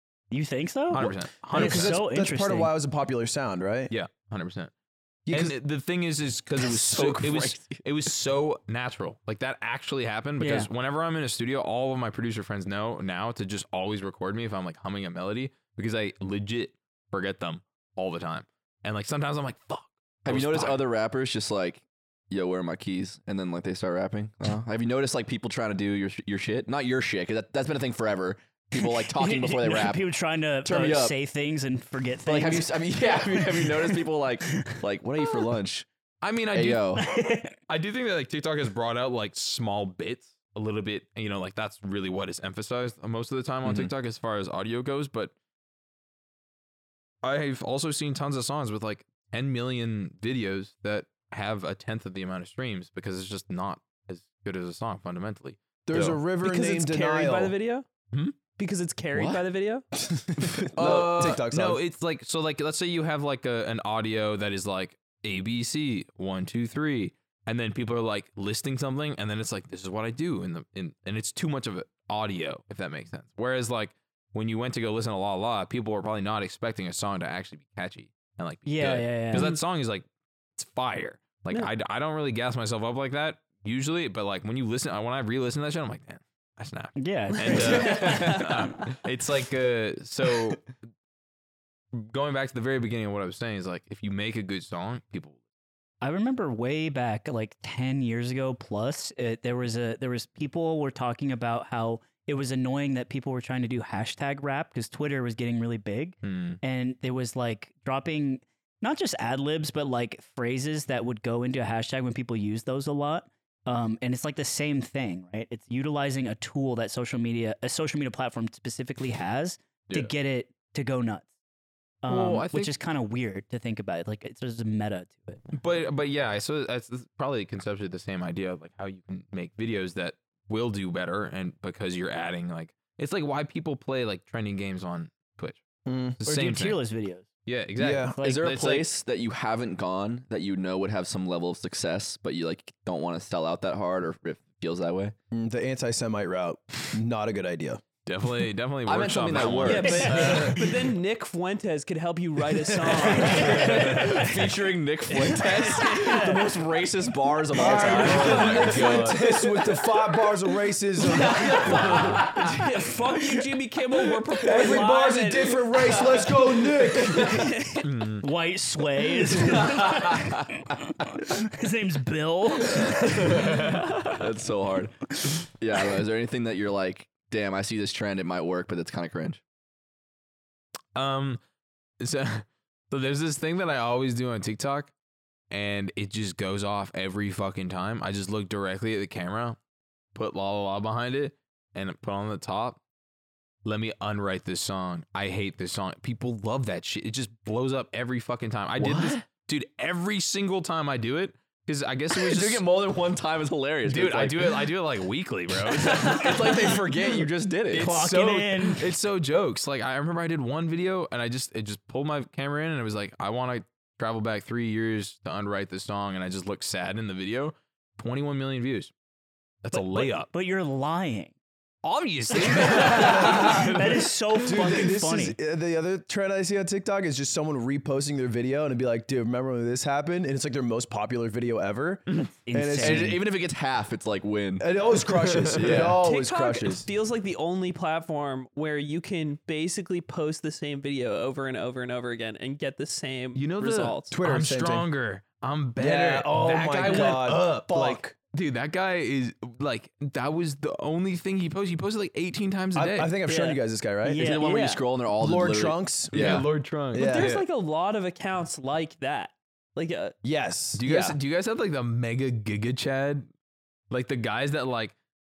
you think 100%. so? That is 100%. so that's, that's part of interesting. why it was a popular sound, right? Yeah, 100%. Yeah, 'cause- and the thing is, is because it was so, it was it was so natural. Like that actually happened because whenever I'm in a studio, all of my producer friends know now to just always record me if I'm like humming a melody because I legit forget them all the time. And like sometimes I'm like, fuck. that Have you was noticed fire. other rappers just like, yo, where are my keys? And then like they start rapping. Uh, have you noticed like people trying to do your your shit? Not your shit, because that, that's been a thing forever. People like talking before they rap. People trying to Turn uh, me up. say things and forget things. But, like, have you? I mean, yeah. I mean, have you noticed people like, like, what are you for lunch? I mean, I Hey, do yo. I do think that like TikTok has brought out like small bits a little bit. You know, like that's really what is emphasized most of the time on Mhm. TikTok as far as audio goes. But I've also seen tons of songs with like 10 million videos that have a tenth of the amount of streams because it's just not as good as a song fundamentally. There's Yeah. a river because named it's Denial. carried by the video. Hmm? Because it's carried What? by the video. No, Oh, Uh, TikTok song. No, it's like so. Like, let's say you have like a, an audio that is like ABC one two three, and then people are like listing something, and then it's like this is what I do, in the in, and it's too much of an audio if that makes sense. Whereas like when you went to go listen to La La, people were probably not expecting a song to actually be catchy and like be yeah, yeah, yeah. because that song is like it's fire. Like Yeah. I, I don't really gas myself up like that usually, but like when you listen, when I re-listen to that shit, I'm like, man, I snapped. yeah. it's And, crazy. uh, um, it's like uh, so. Going back to the very beginning of what I was saying is like if you make a good song, people. I remember way back, like ten years ago plus, it, there was a there was people were talking about how it was annoying that people were trying to do hashtag rap because Twitter was getting really big, Hmm. and it was like dropping not just ad libs but like phrases that would go into a hashtag when people use those a lot. Um, and it's like the same thing, right? It's utilizing a tool that social media, a social media platform specifically has to Yeah. get it to go nuts, um, Well, I think- which is kind of weird to think about. Like, it's, there's a meta to it. But but yeah, so that's that's probably conceptually the same idea of like how you can make videos that will do better, and because you're adding like it's like why people play like trending games on Twitch. Mm. It's the or same do tier thing. list videos. Yeah, exactly. Yeah. Like, Hmm. is there a it's like- place that you haven't gone that you know would have some level of success, but you like don't want to sell out that hard, or it feels that way? Mm, the anti-Semite route, not a good idea. Definitely, definitely. I meant workshop something that one. works. Yeah, but, Uh, but then Nick Fuentes could help you write a song. Featuring Nick Fuentes, the most racist bars of all Nick time. Fuentes Oh with the five bars of racism. Fuck you, Jimmy Kimmel. We're performing Every live bar's a and- different race. Let's go, Nick. Mm. White Sway. is- His name's Bill. That's so hard. Yeah, I don't know. is there anything that you're like, damn, I see this trend, it might work, but it's kind of cringe? Um, so, so there's this thing that I always do on TikTok, and it just goes off every fucking time. I just look directly at the camera, put la la la behind it, and put on the top. Let me unwrite this song. I hate this song. People love that shit. It just blows up every fucking time. I did this, dude. Every single time I do it, because I guess it was Doing just. it more than one time is hilarious. but Dude, it's I like- do it. I do it like weekly, bro. It's It's like they forget you just did it. Clocking in. It's so jokes. Like I remember I did one video and I just it just pulled my camera in and it was like I want to travel back three years to unwrite this song and I just looked sad in the video. Twenty one million views. That's a layup. But you're lying. Obviously. That is so fucking this funny. Is, uh, the other trend I see on TikTok is just someone reposting their video and it'd be like, dude, remember when this happened? And it's like their most popular video ever. and Insane. it's- And even if it gets half, it's like win. it always crushes. It Yeah. always TikTok crushes. feels like the only platform where you can basically post the same video over and over and over again and get the same You know the- results. Twitter, I'm same thing. stronger. I'm better. Yeah, oh that my guy went God, up. Like, fuck. dude, that guy is like that was the only thing he posted. He posted like 18 times a day. I, I think I've shown Yeah. you guys this guy, right? Yeah. Isn't it one where you yeah. scroll and they're all Lord literally- Trunks. Yeah. Lord Trunk. Yeah. There's like a lot of accounts like that. Like, uh, Yes. Do you guys Yeah. do you guys have like the mega giga Chad Like the guys that like